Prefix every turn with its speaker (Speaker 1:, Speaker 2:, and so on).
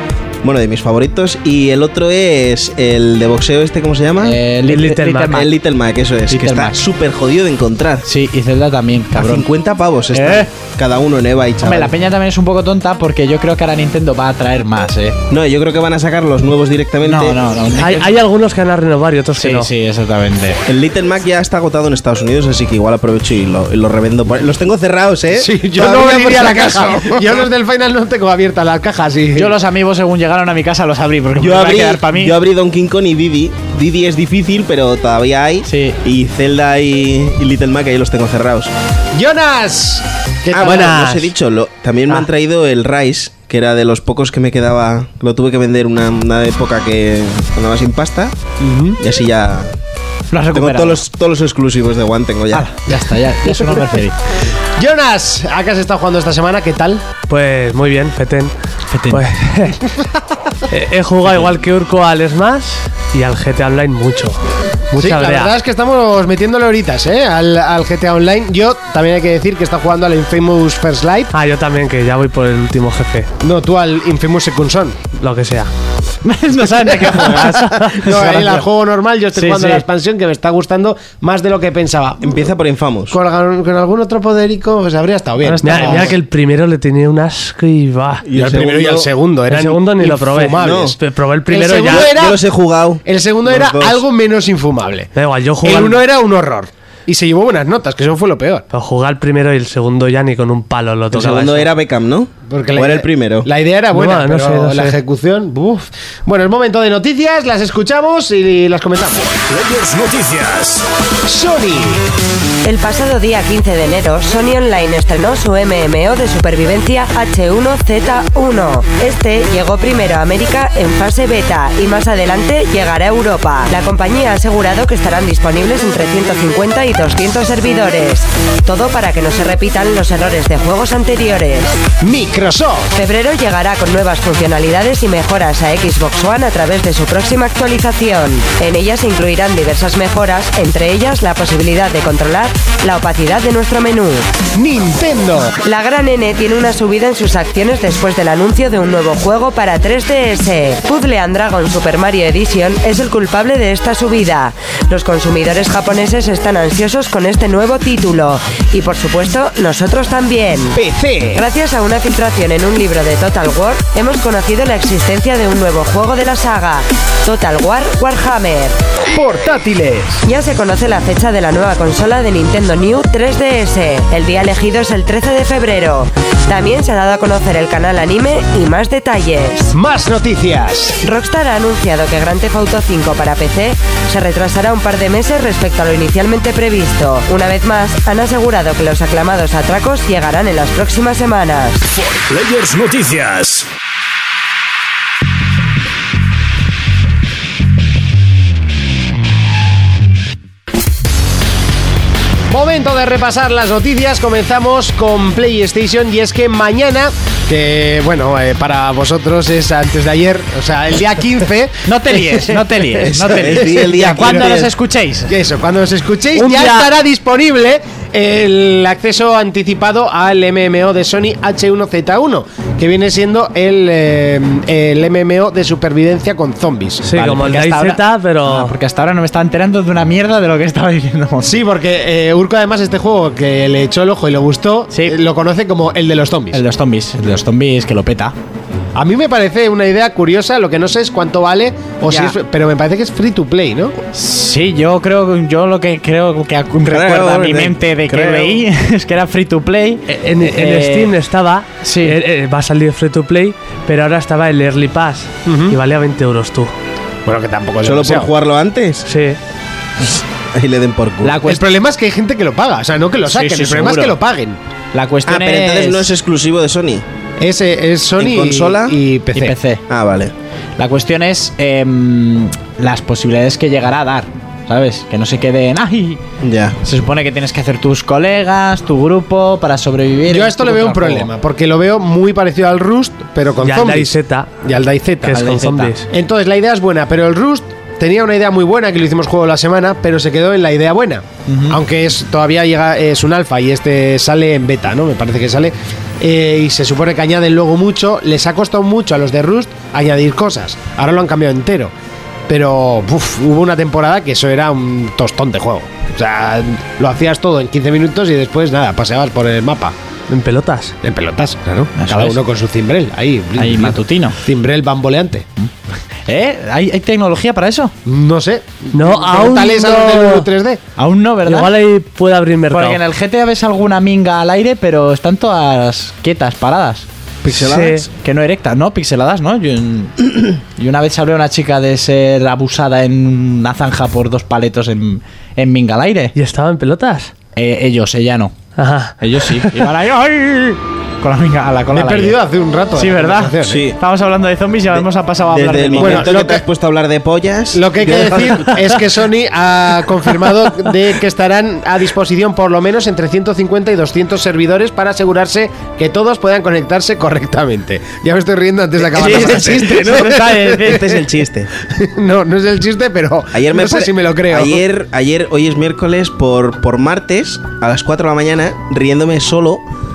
Speaker 1: Bueno, de mis favoritos. Y el otro es el de boxeo, este, ¿cómo se llama?
Speaker 2: Eh, Lit-
Speaker 3: Little Mac.
Speaker 1: El Little Mac, eso es,
Speaker 2: Little
Speaker 1: que está
Speaker 2: Mac.
Speaker 1: súper jodido de encontrar.
Speaker 2: Sí, y Zelda también,
Speaker 1: A
Speaker 2: cabrón.
Speaker 1: 50 pavos está.
Speaker 2: ¿Eh?
Speaker 1: Cada uno en EVA y chaval.
Speaker 2: Hombre, la peña también es un poco tonta porque yo creo que ahora Nintendo va a traer más, ¿eh?
Speaker 1: No, yo creo que van a sacar los nuevos directamente.
Speaker 2: No, no, no.
Speaker 3: Hay, hay algunos que van a renovar y otros
Speaker 2: Sí,
Speaker 3: que no.
Speaker 2: sí, exactamente.
Speaker 1: El Little Mac ya está agotado en Estados Unidos, así que igual aprovecho y lo, y lo revendo. por- Los tengo cerrados, ¿eh? Todavía por si acaso.
Speaker 4: Yo los del final no tengo abierta la caja, sí.
Speaker 2: Yo los amigos, según llegaron a mi casa, los abrí porque me
Speaker 1: Yo
Speaker 2: iba a
Speaker 1: abrí,
Speaker 2: quedar para mí.
Speaker 1: yo abrí Donkey Kong y Didi. Didi es difícil, pero todavía hay.
Speaker 2: Sí.
Speaker 1: Y Zelda y, y Little Mac ahí los tengo cerrados.
Speaker 4: Jonas. ¿Qué
Speaker 1: Ah,
Speaker 4: tal? Ah.
Speaker 1: bueno, os he dicho, lo- también me han traído el Rice, que era de los pocos que me quedaba. Lo tuve que vender una, una época que andaba sin pasta. Y así ya.
Speaker 2: Lo has
Speaker 1: Tengo
Speaker 2: recuperado.
Speaker 1: todos los, todos los exclusivos de One, tengo ya.
Speaker 2: Ala, ya está, ya, ya es una Mercedes.
Speaker 4: Jonas, ¿a qué has estado jugando esta semana? ¿Qué tal?
Speaker 3: Pues muy bien, Feten.
Speaker 2: Feten.
Speaker 3: Pues, eh, he jugado igual que Urco al Smash y al GTA Online mucho. Mucha
Speaker 4: sí, la
Speaker 3: brea.
Speaker 4: verdad es que estamos metiéndole horitas, ¿eh? Al, al GTA Online. Yo también hay que decir que está jugando al Infamous First Light.
Speaker 3: Ah, yo también, que ya voy por el último jefe,
Speaker 4: No, tú al Infamous Second Son.
Speaker 3: lo que sea.
Speaker 2: no saben de qué juegas.
Speaker 4: No, él al juego normal, yo estoy
Speaker 2: Sí,
Speaker 4: jugando
Speaker 2: sí.
Speaker 4: la expansión que me está gustando más de lo que pensaba.
Speaker 1: Empieza por Infamous.
Speaker 4: Con, algún- con algún otro podérico, pues habría estado bien.
Speaker 3: Mira, mira que el primero le tenía un asco y va.
Speaker 1: Y el primero y el
Speaker 4: segundo
Speaker 3: El segundo ni lo probé.
Speaker 4: infumables.
Speaker 3: No, Este, probé el primero
Speaker 4: segundo
Speaker 3: ya.
Speaker 4: era-
Speaker 1: Yo los he jugado.
Speaker 4: El segundo era
Speaker 1: Los dos.
Speaker 4: algo menos infumable.
Speaker 3: Da igual, yo jugué.
Speaker 4: El
Speaker 3: al-
Speaker 4: uno era un horror. Y se llevó buenas notas, que eso fue lo peor.
Speaker 3: Pero jugué al primero y el segundo ya ni con un palo lo
Speaker 1: El
Speaker 3: tocaba.
Speaker 1: segundo
Speaker 3: eso.
Speaker 1: era Beckham, ¿no?
Speaker 4: Porque
Speaker 1: ¿O
Speaker 4: la
Speaker 1: era
Speaker 4: idea-
Speaker 1: el primero?
Speaker 4: La idea era buena,
Speaker 3: No, no
Speaker 4: pero
Speaker 3: sé, no
Speaker 4: la
Speaker 3: sé.
Speaker 4: ejecución. ¡buf! Bueno, es momento de noticias, las escuchamos y las comentamos.
Speaker 5: Players Noticias.
Speaker 4: Sony.
Speaker 6: El pasado día 15 de enero, Sony Online estrenó su MMO de supervivencia H1Z1. Este llegó primero a América en fase beta y más adelante llegará a Europa. La compañía ha asegurado que estarán disponibles entre 150 y 200 servidores. Todo para que no se repitan los errores de juegos anteriores.
Speaker 4: Microsoft.
Speaker 6: Febrero llegará con nuevas funcionalidades y mejoras a Xbox One a través de su próxima actualización. En ella se incluirán diversas mejoras, entre ellas la posibilidad de controlar la opacidad de nuestro menú.
Speaker 4: Nintendo.
Speaker 6: La gran N tiene una subida en sus acciones después del anuncio de un nuevo juego para 3DS. Puzzle and Dragon Super Mario Edition es el culpable de esta subida. Los consumidores japoneses están ansiosos con este nuevo título. Y por supuesto, nosotros también.
Speaker 4: PC.
Speaker 6: Gracias a una filtración en un libro de Total War, hemos conocido la existencia de un nuevo juego de la saga, Total War Warhammer.
Speaker 4: Portátiles.
Speaker 6: Ya se conoce la fecha de la nueva consola de Nintendo New 3DS. El día elegido es el 13 de febrero. También se ha dado a conocer el canal anime y más detalles.
Speaker 4: Más noticias.
Speaker 6: Rockstar ha anunciado que Grand Theft Auto 5 para PC se retrasará un par de meses respecto a lo inicialmente previsto. Una vez más, han asegurado que los aclamados atracos llegarán en las próximas semanas.
Speaker 5: Players Noticias.
Speaker 4: Momento de repasar las noticias. Comenzamos con PlayStation y es que mañana, que bueno, eh, para vosotros es antes de ayer, o sea, el día 15.
Speaker 2: No te líes, no te líes, no te
Speaker 1: Eso
Speaker 2: líes.
Speaker 1: es, sí, el día
Speaker 2: Ya, Cuando
Speaker 1: 15.
Speaker 2: los escuchéis.
Speaker 4: Y Eso, cuando os escuchéis
Speaker 2: Un
Speaker 4: ya
Speaker 2: día-
Speaker 4: estará disponible el acceso anticipado al MMO de Sony H1Z1, que viene siendo el, eh, el MMO de supervivencia con zombies.
Speaker 3: Sí,
Speaker 2: Vale,
Speaker 3: como el
Speaker 2: porque hasta
Speaker 3: DayZ,
Speaker 2: ahora-
Speaker 3: pero.
Speaker 2: Ah, porque hasta ahora no me estaba enterando de una mierda de lo que estaba diciendo.
Speaker 4: Sí, porque eh, Urco además este juego que le echó el ojo y le gustó,
Speaker 2: Sí.
Speaker 4: eh, lo conoce como el de los zombies.
Speaker 2: El de los zombies, el de los zombies que lo peta.
Speaker 4: A mí me parece una idea curiosa, lo que no sé es cuánto vale, o
Speaker 2: Ya.
Speaker 4: si es- pero me parece que es free to play, ¿no?
Speaker 2: Sí, yo creo, yo lo que creo que acu-
Speaker 1: Creo,
Speaker 2: recuerda a mi
Speaker 1: de-
Speaker 2: mente de que
Speaker 1: creo.
Speaker 2: leí es que era free to play.
Speaker 3: En, en
Speaker 2: Eh,
Speaker 3: Steam estaba,
Speaker 2: sí.
Speaker 3: eh, eh, va a salir free to play, pero ahora estaba el Early Pass y valía 20 euros tú.
Speaker 4: Bueno, que tampoco es
Speaker 1: Solo por
Speaker 4: demasiado.
Speaker 1: jugarlo antes
Speaker 3: Sí.
Speaker 1: y le den por culo.
Speaker 2: La,
Speaker 4: El
Speaker 2: cuest-
Speaker 4: problema es que hay gente que lo paga, o sea, no que lo
Speaker 2: Sí,
Speaker 4: saquen,
Speaker 2: sí,
Speaker 4: el problema es
Speaker 2: seguro.
Speaker 4: que lo paguen.
Speaker 2: la
Speaker 1: Ah,
Speaker 2: cuestión
Speaker 1: pero entonces no es exclusivo de Sony.
Speaker 4: Ese es Sony
Speaker 1: ¿En
Speaker 4: y-
Speaker 1: consola?
Speaker 4: y
Speaker 2: y
Speaker 4: PC.
Speaker 2: PC.
Speaker 1: Ah, vale.
Speaker 2: La cuestión es em, las posibilidades que llegará a dar, ¿sabes? Que no se queden. ¡Ay!
Speaker 1: Ya.
Speaker 2: Se supone que tienes que hacer tus colegas, tu grupo para sobrevivir.
Speaker 4: Yo a esto le veo un problema, porque lo veo muy parecido al Rust, pero con
Speaker 3: y al
Speaker 4: zombies.
Speaker 3: DayZ,
Speaker 4: Y al DayZ.
Speaker 3: que es
Speaker 2: al
Speaker 3: con
Speaker 2: DayZ.
Speaker 3: zombies.
Speaker 4: Entonces la idea es buena, pero el Rust tenía una idea muy buena que lo hicimos juego la semana, pero se quedó en la idea buena. Aunque es todavía llega es un alfa y este sale en beta, ¿no? Me parece que sale. Eh, y se supone que añaden luego mucho. Les ha costado mucho a los de Rust añadir cosas. Ahora lo han cambiado entero. Pero uf, hubo una temporada que eso era un tostón de juego. O sea, lo hacías todo en 15 minutos y después nada, paseabas por el mapa.
Speaker 3: En pelotas.
Speaker 4: En pelotas, claro.
Speaker 2: Eso
Speaker 4: Cada
Speaker 2: es.
Speaker 4: uno con su cimbrel. Ahí,
Speaker 2: Ahí, matutino.
Speaker 4: Cimbrel bamboleante.
Speaker 2: ¿Eh? ¿Hay, hay tecnología para eso?
Speaker 4: No sé.
Speaker 3: No,
Speaker 4: Pero
Speaker 3: aún
Speaker 4: Tal es
Speaker 3: no.
Speaker 4: algo del 3D.
Speaker 2: Aún no, ¿verdad?
Speaker 3: Igual ahí puede abrir mercado.
Speaker 2: Porque en el GTA ves alguna minga al aire, pero están todas quietas, paradas.
Speaker 1: ¿Pixeladas?
Speaker 3: Sí.
Speaker 2: Que no erectas, ¿no? Pixeladas, ¿no? Yo en- y una vez salió una chica de ser abusada en una zanja por dos paletos en, en minga al aire.
Speaker 3: ¿Y estaba en pelotas?
Speaker 2: Eh, ellos, ella no.
Speaker 3: Ajá.
Speaker 2: Ellos sí. Iban ahí, ¡ay! Con la minga, la cola
Speaker 4: Me he
Speaker 2: al aire.
Speaker 4: perdido hace un rato.
Speaker 2: Sí,
Speaker 4: la
Speaker 2: ¿verdad?
Speaker 4: conversación, ¿eh?
Speaker 1: Sí.
Speaker 2: Estábamos hablando de zombies y ahora hemos pasado a hablar
Speaker 1: Desde
Speaker 2: de
Speaker 1: el
Speaker 2: minga.
Speaker 1: momento
Speaker 4: Bueno, lo
Speaker 1: que te
Speaker 4: que-
Speaker 1: has puesto a hablar de pollas.
Speaker 4: Lo que hay que decir es que Sony ha confirmado de que estarán a disposición por lo menos entre 150 y 200 servidores para asegurarse que todos puedan conectarse correctamente. Ya me estoy riendo antes de acabar. la frase.
Speaker 1: Este es el chiste.
Speaker 4: No, no es el chiste, pero
Speaker 1: Ayer me
Speaker 4: no sé
Speaker 1: pare-
Speaker 4: si me lo creo.
Speaker 1: Ayer, ayer, hoy es miércoles, por, por martes, a las 4 de la mañana, riéndome solo.